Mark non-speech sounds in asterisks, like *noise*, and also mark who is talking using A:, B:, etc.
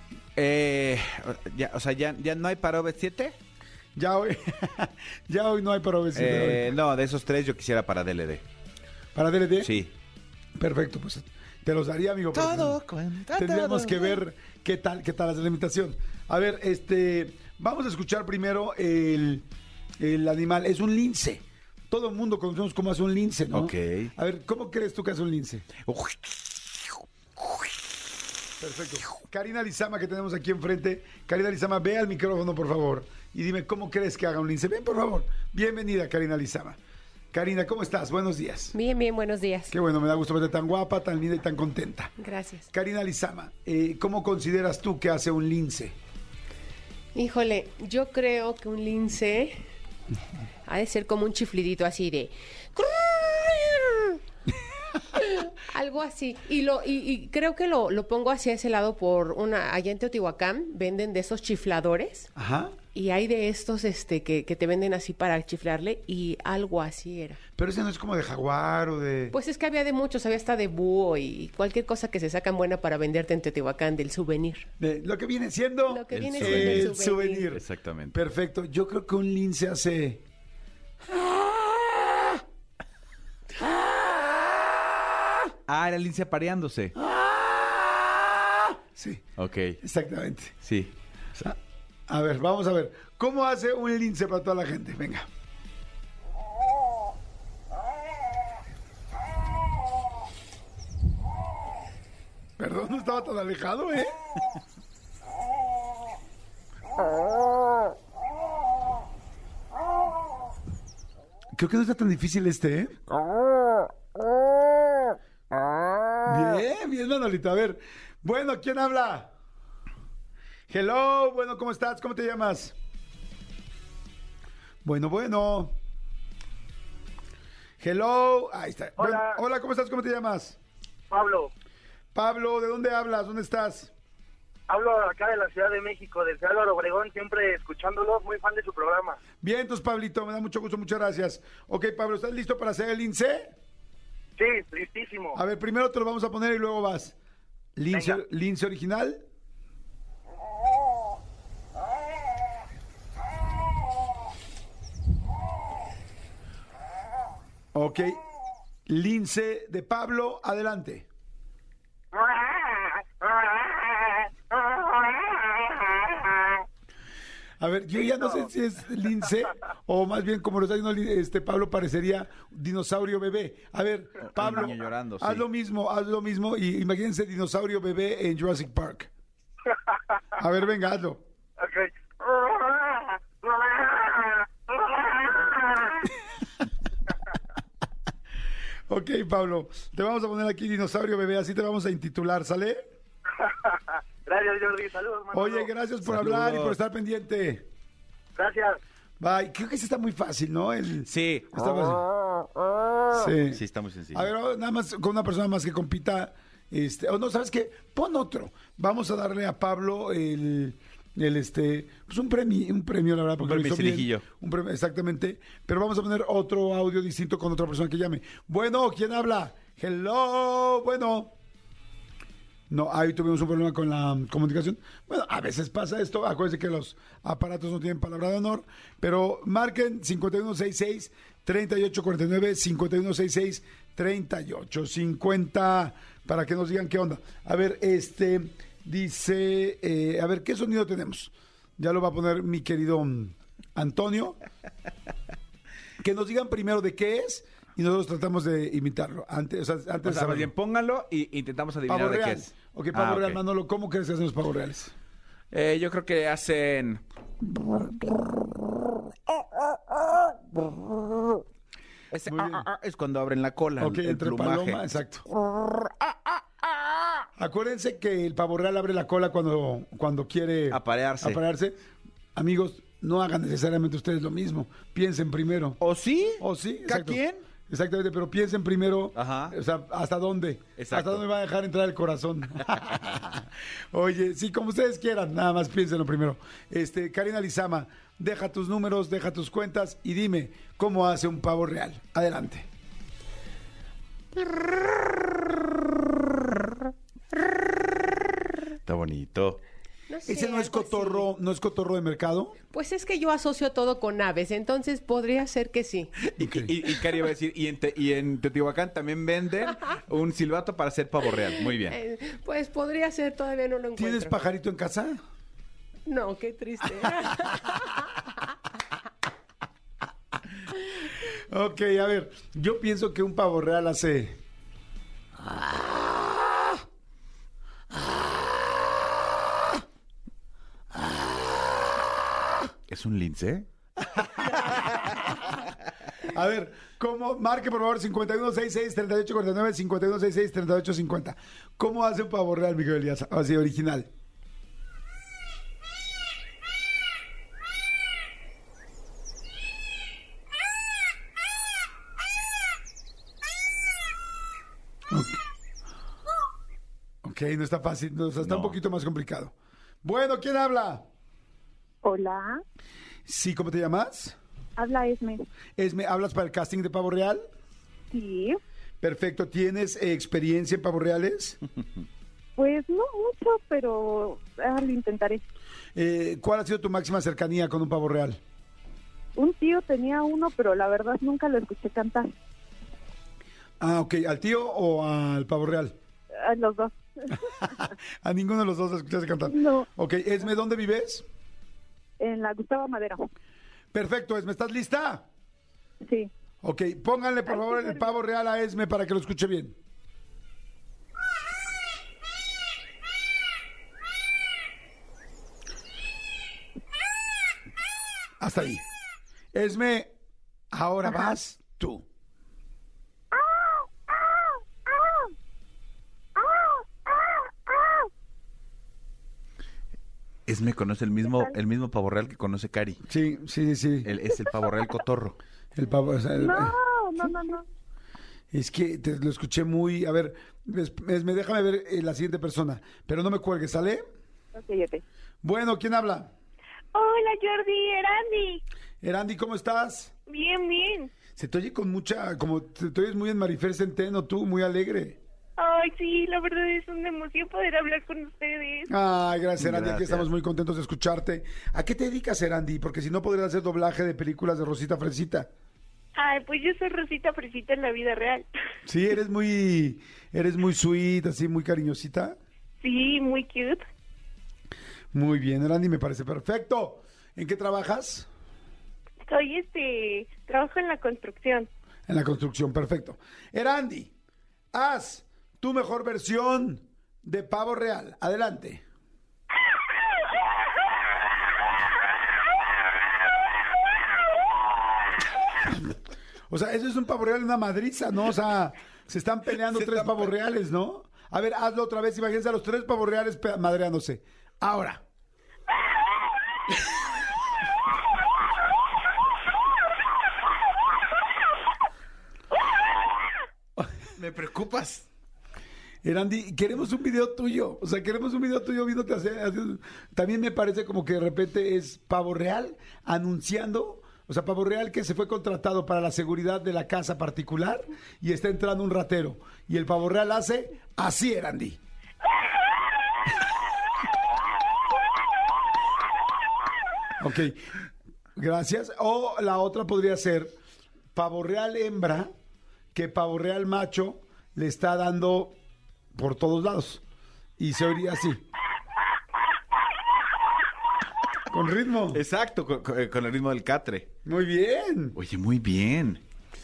A: Eh, ya, o sea, ya, ya no hay para OV7.
B: Ya hoy, *laughs* ya hoy no hay para obesidad.
A: Eh, no, de esos tres yo quisiera para DLD.
B: ¿Para DLD?
A: Sí.
B: Perfecto, pues te los daría, amigo. pero
A: Todo
B: ten-
A: cuenta,
B: Tendríamos
A: todo.
B: que ver qué tal, qué tal hace la imitación. A ver, este, vamos a escuchar primero el, el animal. Es un lince. Todo el mundo conocemos cómo hace un lince, ¿no?
A: Ok.
B: A ver, ¿cómo crees tú que hace un lince? Perfecto. Karina Lizama, que tenemos aquí enfrente. Karina Lizama, ve al micrófono, por favor, y dime cómo crees que haga un lince. Ven, por favor. Bienvenida, Karina Lizama. Karina, ¿cómo estás? Buenos días.
C: Bien, bien, buenos días.
B: Qué bueno, me da gusto verte tan guapa, tan linda y tan contenta.
C: Gracias.
B: Karina Lizama, eh, ¿cómo consideras tú que hace un lince?
C: Híjole, yo creo que
B: *laughs*
C: un lince ha de ser como un chiflidito así de... Algo así. Y lo y, y creo que lo, lo pongo hacia ese lado por una... Allá en Teotihuacán venden de esos chifladores
B: Ajá.
C: y hay de estos este que, que te venden así para chiflarle y algo así era.
B: Pero ese no es como de jaguar o de...
C: Pues es que había de muchos, había hasta de búho y cualquier cosa que se sacan buena para venderte en Teotihuacán del souvenir.
B: de lo que viene siendo...
C: Lo que
A: El
C: viene
A: souvenir.
C: siendo el
B: el souvenir.
C: souvenir.
A: Exactamente.
B: Perfecto, yo creo que un lince hace...
A: Ah, era el lince apareándose.
B: Sí,
A: Ok,
B: exactamente.
A: sí.
B: A, a ver, vamos a ver. ¿Cómo hace un lince para toda la gente? Venga. Perdón, no estaba tan alejado, ¿eh? Creo que no está tan difícil este, ¿eh? Bien, bien, Manolito. A ver. Bueno, ¿quién habla? Hello, bueno, ¿cómo estás? ¿Cómo te llamas? Bueno, bueno. Hello, ahí está. Bueno,
D: Hola.
B: hola, ¿cómo estás? ¿Cómo te llamas?
D: Pablo,
B: Pablo, ¿de dónde hablas? ¿Dónde estás?
D: hablo acá de la Ciudad de México, desde Álvaro Obregón, siempre escuchándolo, muy fan de su programa.
B: Bien, entonces, Pablito, me da mucho gusto, muchas gracias. Ok, Pablo, ¿estás listo para hacer el lince?
D: Sí, listísimo.
B: A ver, primero te lo vamos a poner y luego vas. Lince,
D: Venga.
B: lince original. Ok. Lince de Pablo, adelante. A ver, yo ya no sé si es lince o más bien como lo está diciendo li- este Pablo parecería dinosaurio bebé. A ver,
A: un
B: Pablo,
A: niño llorando,
B: haz
A: sí.
B: lo mismo, haz lo mismo y imagínense dinosaurio bebé en Jurassic Park. A ver, venga, hazlo.
D: Ok.
B: Ok, Pablo, te vamos a poner aquí dinosaurio bebé, así te vamos a intitular, ¿sale?
D: Gracias, Jordi. Saludos, Manolo.
B: Oye, gracias por
A: Saludos.
B: hablar y por estar pendiente.
D: Gracias.
B: Bye. Creo que ese está muy fácil, ¿no? El...
A: Sí. Ah.
B: Está fácil.
A: Sí, está muy sencillo.
B: A ver, ahora nada más con una persona más que compita. Este, o no, ¿sabes qué? Pon otro. Vamos a darle a Pablo el, el este, pues un premio, un premio, la verdad, porque
A: Un
B: lo hizo
A: premicerijillo.
B: bien. Un premio, exactamente. Pero vamos a poner otro audio distinto con otra persona que llame. Bueno, ¿quién habla? Hello, bueno. No, ahí tuvimos un problema con la mm, comunicación. Bueno, a veces pasa esto. Acuérdense que los aparatos no tienen palabra de honor. Pero marquen 5166-3849, 5166-3850 para que nos digan qué onda. A ver, este dice, eh, a ver, ¿qué sonido tenemos? Ya lo va a poner mi querido mm, Antonio. Que nos digan primero de qué es y nosotros tratamos de imitarlo. Antes, o sea, antes de
A: O sea,
B: saberlo.
A: más bien póngalo y intentamos adivinar
B: Pavo
A: de
B: real.
A: qué es.
B: Ok, pavo
A: Ah,
B: real,
A: ok.
B: Manolo, ¿cómo crees que hacen los pavos reales?
A: Eh, yo creo que hacen. Ese
B: Muy bien.
A: ah, ah, ah, es cuando abren la cola.
B: ok,
A: el
B: entre
A: plumaje.
B: paloma, exacto. Acuérdense que el pavo real abre la cola cuando, cuando quiere
A: Aparearse.
B: aparearse. Amigos, no hagan necesariamente ustedes lo mismo. Piensen primero.
A: ¿O sí?
B: ¿O Oh, sí?
A: ¿Ca
B: exacto.
A: quién?
B: Exactamente, pero piensen primero,
A: Ajá.
B: o sea, hasta dónde,
A: Exacto.
B: hasta dónde va a dejar entrar el
A: *laughs*
B: corazón. Oye, sí, como ustedes quieran, nada más piénsenlo primero. Este, Karina Lizama, deja tus números, deja tus cuentas y dime cómo hace un pavo real. Adelante.
A: Está bonito.
C: No sé,
B: Ese no es
C: algo así.
B: cotorro, no es cotorro de mercado.
C: Pues es que yo asocio todo con aves, entonces podría ser que sí.
A: Y, y, y Cari iba a decir, y en, Te- y en Teotihuacán también venden un silbato para hacer pavo real. Muy bien.
C: Eh, pues podría ser, todavía no lo encuentro.
B: ¿Tienes pajarito en casa?
C: No, qué triste.
B: Ok, a ver, yo pienso que un pavo real hace.
A: ¿Es un lince?
B: A ver, ¿cómo? Marque por favor 5166-3849, 5166-3850. ¿Cómo hace un pavo real, Miguel Elías? Así, original. Ok, no está fácil, no, o sea, está un
A: No.
B: poquito más complicado. Bueno, ¿quién habla?
E: Hola,
B: Sí, ¿cómo te llamas?
E: habla Esme.
B: Esme, ¿hablas para el casting de pavo real?
E: Sí,
B: Perfecto. ¿Tienes eh, experiencia en pavos reales?
E: pues no mucho, pero ah, lo intentaré.
B: Eh, ¿Cuál ha sido tu máxima cercanía con un pavo real?
E: Un tío tenía uno, pero la verdad nunca lo escuché cantar.
B: Ah, ok. ¿Al tío o al pavo real?
E: A los dos.
B: A ninguno de los dos escuchaste cantar.
E: No.
B: Ok, Esme, ¿dónde vives?
E: En la Gustavo Madero.
B: Perfecto, Esme, ¿estás lista?
E: Sí.
B: Ok, pónganle por favor el pavo real a Esme para que lo escuche bien. Hasta ahí. Esme, ahora vas tú.
A: Es me conoce el mismo, el mismo pavo real que conoce Cari.
B: Sí, sí, sí.
A: El- es el pavo real cotorro.
B: El pavo. o sea, el- eh,
E: No, Ah, no, no, no.
B: Es que te- lo escuché muy. A ver, es- es- me déjame ver eh, la siguiente persona. Pero no me cuelgues, ¿sale?
E: Ok, ok.
B: Bueno, ¿quién habla?
F: Hola Jordi, Erandi.
B: Erandi, ¿cómo estás?
F: Bien, bien.
B: Se te oye con mucha. Como te, te oyes muy en Marifer Centeno, tú, muy alegre.
F: Ay, sí, la verdad es una emoción poder hablar con ustedes.
B: Ay, gracias, Erandi. Aquí
A: Gracias.
B: estamos muy contentos de escucharte. ¿A qué te dedicas, Erandi? Porque si no, podrías hacer doblaje de películas de Rosita Fresita.
F: Ay, pues yo soy Rosita Fresita en la vida real. *laughs*
B: Sí, eres muy. Eres muy sweet, así, muy cariñosita.
F: Sí, muy cute.
B: Muy bien, Erandi, me parece perfecto. ¿En qué trabajas?
F: Soy este, trabajo en la construcción.
B: En la construcción, perfecto. Erandi, haz tu mejor versión de pavo real. Adelante. O sea, eso es un pavo real, una madriza, ¿no? O sea, se están peleando tres pavos reales, ¿no? A ver, hazlo otra vez. Imagínense a los tres pavos reales pe- madreándose. Ahora.
A: Me preocupas.
B: Erandi, Eh, queremos un video tuyo. O sea, queremos un video tuyo viéndote hacer. hacer- También me parece como que de repente es Pavo Real anunciando. O sea, Pavo Real que se fue contratado para la seguridad de la casa particular y está entrando un ratero. Y el Pavo Real hace así, Erandi. Ok, gracias. O la otra podría ser Pavo Real hembra que Pavo Real macho le está dando por todos lados. Y se oiría así. Con ritmo.
A: Exacto, con, con- con el ritmo del catre.
B: Muy bien.
A: Oye, muy bien.